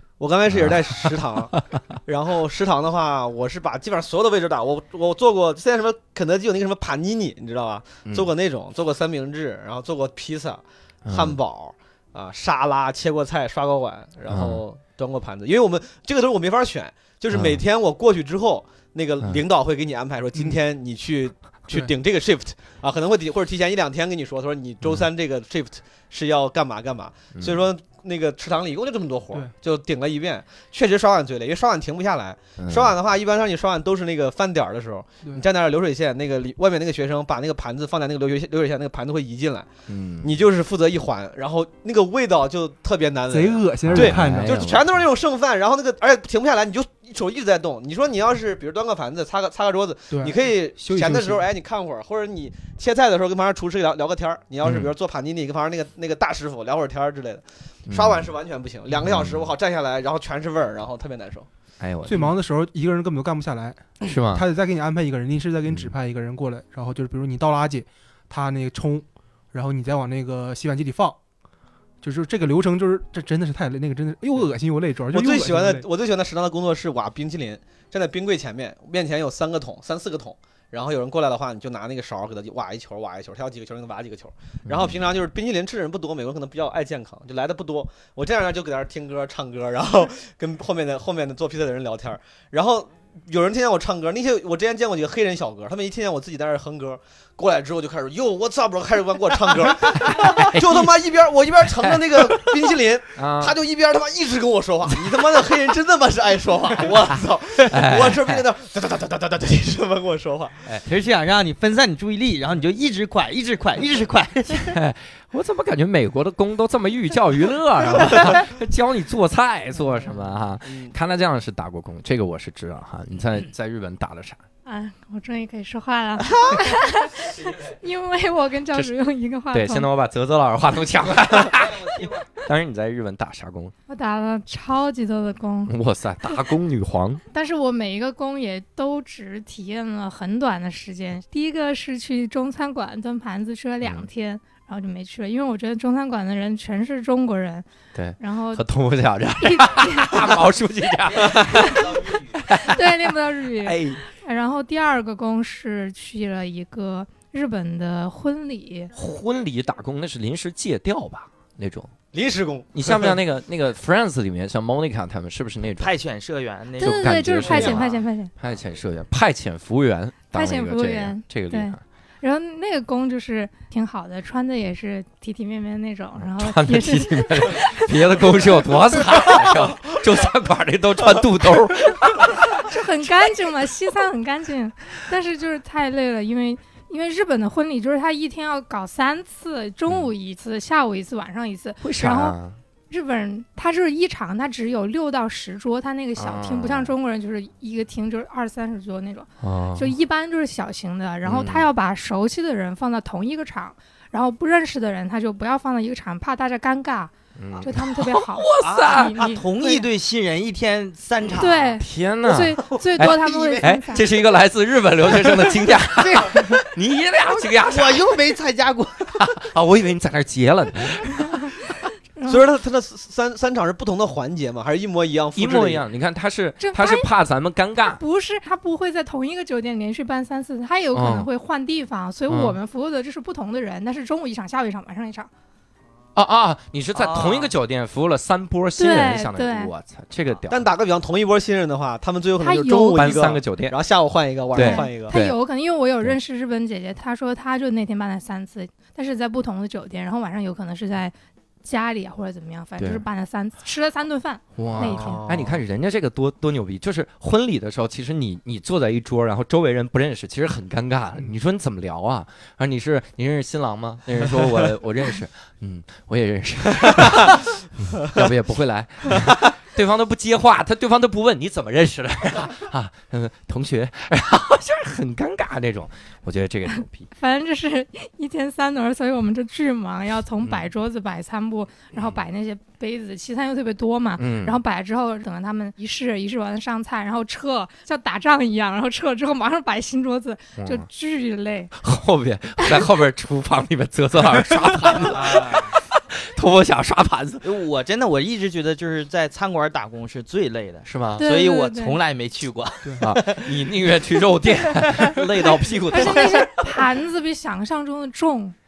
我刚开始也是在食堂， 然后食堂的话，我是把基本上所有的位置打。我我做过现在什么肯德基有那个什么帕尼尼，你知道吧？嗯做过那种，做过三明治，然后做过披萨、汉嗯堡啊、沙拉，切过菜，刷过碗，然后端过盘子。因为我们这个东西我没法选，就是每嗯天我过去之后，那个嗯领导会给你安排说，今天你去去对顶这个 shift 啊，可能会提或者提前一两天跟你说，他说你周三这个 shift 是要干嘛干嘛。嗯所以说那个池塘里一共就这么多活对儿，就顶了一遍。确实刷碗最累，因为刷碗停不下来。嗯刷碗的话，一般让你刷碗都是那个饭点儿的时候，对你站在那儿流水线，那个里外面那个学生把那个盘子放在那个流水线流水线，那个盘子会移进来，嗯你就是负责一环，然后那个味道就特别难贼闻。恶心，啊对看哎着呀就全都是那种剩饭，然后那个而且停不下来，你就手一直在动。你说你要是比如端个盘子、擦个擦个桌子，对你可以休息闲的休息时候，哎，你看会儿，或者你切菜的时候跟旁边厨师聊聊个天儿。你要是嗯比如做帕尼尼，跟旁边那个那个大师傅聊会儿天儿之类的。嗯刷碗嗯是完全不行，两个小时我好站下来，然后全是味儿，然后特别难受。哎呦我最忙的时候，一个人根本都干不下来，是啊吗？他得再给你安排一个人，临时再给你嗯指派一个人过来，然后就是比如你倒垃圾，他那个冲，然后你再往那个洗碗机里放，就是这个流程，就是这真的是太累，那个真的又恶心又累，主要就我是又最恶心喜欢的我最喜欢的食堂的工作是挖冰淇淋，站在冰柜前面，面前有三个桶，三四个桶。然后有人过来的话，你就拿那个勺给他挖一球，挖一球，他要几个球，你给他挖几个球。然后平常就是冰淇淋吃的人不多，美国人可能比较爱健康，就来的不多。我这样呢就搁那儿听歌唱歌，然 后跟后面的后面的做披萨的人聊天儿。然后有人听见我唱歌，那些我之前见过几个黑人小哥，他们一听见我自己在那儿哼歌，过来之后就开始哟我操，bro，开始给我唱歌， 就他妈一边我一边盛着那个冰淇淋，啊，他就一边他妈一直跟我说话，你他妈的黑人真他妈是爱说话，我操！哎我这边在那哒哒哒哒哒哒哒一直他妈跟我说话，其实就想让你分散你注意力，然后你就一直快，一直快，一直快。我怎么感觉美国的工都这么寓教于乐 啊？教你做菜做什么啊？看他这样是打过工，这个我是知道哈。你嗯在在日本打了啥？啊，我终于可以说 话了，因为我跟教主用一个话筒。对，现在我把泽泽老师话筒 抢了。当时你在日本打啥工？我打了超级多的工，哇塞，打工女皇！但是我每一个工也都只体验了很短的时间。第一个是去中餐馆端盘子，吃了两嗯天。然后就没去了，因为我觉得中餐馆的人全是中国人。对，然后和东部小这样，一毛书记这样。对练不到日语。哎，然后第二个工是去了一个日本的婚礼，婚礼打工那是临时借调吧？那种，临时工，你像不像那个 那个 Friends 里面像 Monica 他们是不是那种派遣社员那对就对感对，就觉是派是这遣样啊派遣派遣。派遣社员、派遣服务员？当了一个派遣服务员这个这个厉害。然后那个工就是挺好的，穿的也是体体面面那种，然后穿的也体是体面面，别的公司有多惨啊！是吧中餐馆里都穿肚兜儿，就很干净嘛， 西餐很干净，但是就是太累了，因为因为日本的婚礼就是他一天要搞三次，中午一次，下午一次，晚上一次。为啥然啊？日本人他就是一场，他只有六到十桌，他那个小厅、啊不像中国人就是一个厅就是二三十桌那种，啊就一般就是小型的。然后嗯他要把熟悉的人放到同一个场。然后不认识的人，他就不要放到一个场，怕大家尴尬。嗯就他们特别好，哇塞你啊，你同一对新人一天三场，对，啊天哪！最最多他们会哎分散。，这是一个来自日本留学生的惊讶，这个 你俩惊讶我又没参加 过，啊？我以为你在那儿结了呢，嗯所以说他他那三三场是不同的环节吗？还是一模一样？复一制的模一。样。你看，他是这他是怕咱们尴尬，不是，他不会在同一个酒店连续办三次，他也有可嗯能会换地方，所以嗯我们服务的就是不同的人，但是中午一场，下午一场，晚上一场，啊啊！你是在啊同一个酒店服务了三波新人，对相当于对我操，这个屌！但打个比方，同一波新人的话，他们最有可能他就是有中午搬一三个酒店然，后下午换一个，晚上对 换一个。他对有可能，因为我有对认识日本姐姐，她说她就那天办了三次，但是在不同的酒店，然后晚上有可能是在家里啊或者怎么样，反正对就是办了三次，吃了三顿饭，那一天哦哇！哎，你看人家这个多多牛逼！就是婚礼的时候，其实你你坐在一桌，然后周围人不认识，其实很尴尬。嗯你说你怎么聊啊？啊，你是你认识新郎吗？那人说我 我认识，嗯，我也认识， 嗯要不也不会来。对方都不接话，他对方都不问你怎么认识的 啊，嗯，同学， 然后就是很尴尬那种。我觉得这个牛逼，反正就是 一天三轮，所以我们就巨忙，要从嗯摆桌子、摆餐布，然后摆那些杯子，西餐又特别多嘛，嗯，然后摆了之后，等着他们仪式，仪式完了上菜，然后撤，像打仗一样，然后撤了之后马上摆新桌子，嗯就巨累。后边在后边厨房 里面啧啧耳刷盘子， 头发想刷盘子哎我真的我一直觉得就是在餐馆打工是最累的，是吗？对所以我对对从来没去过， 你宁愿去肉店，累到屁股而且痛。 那些盘子比想象中的重，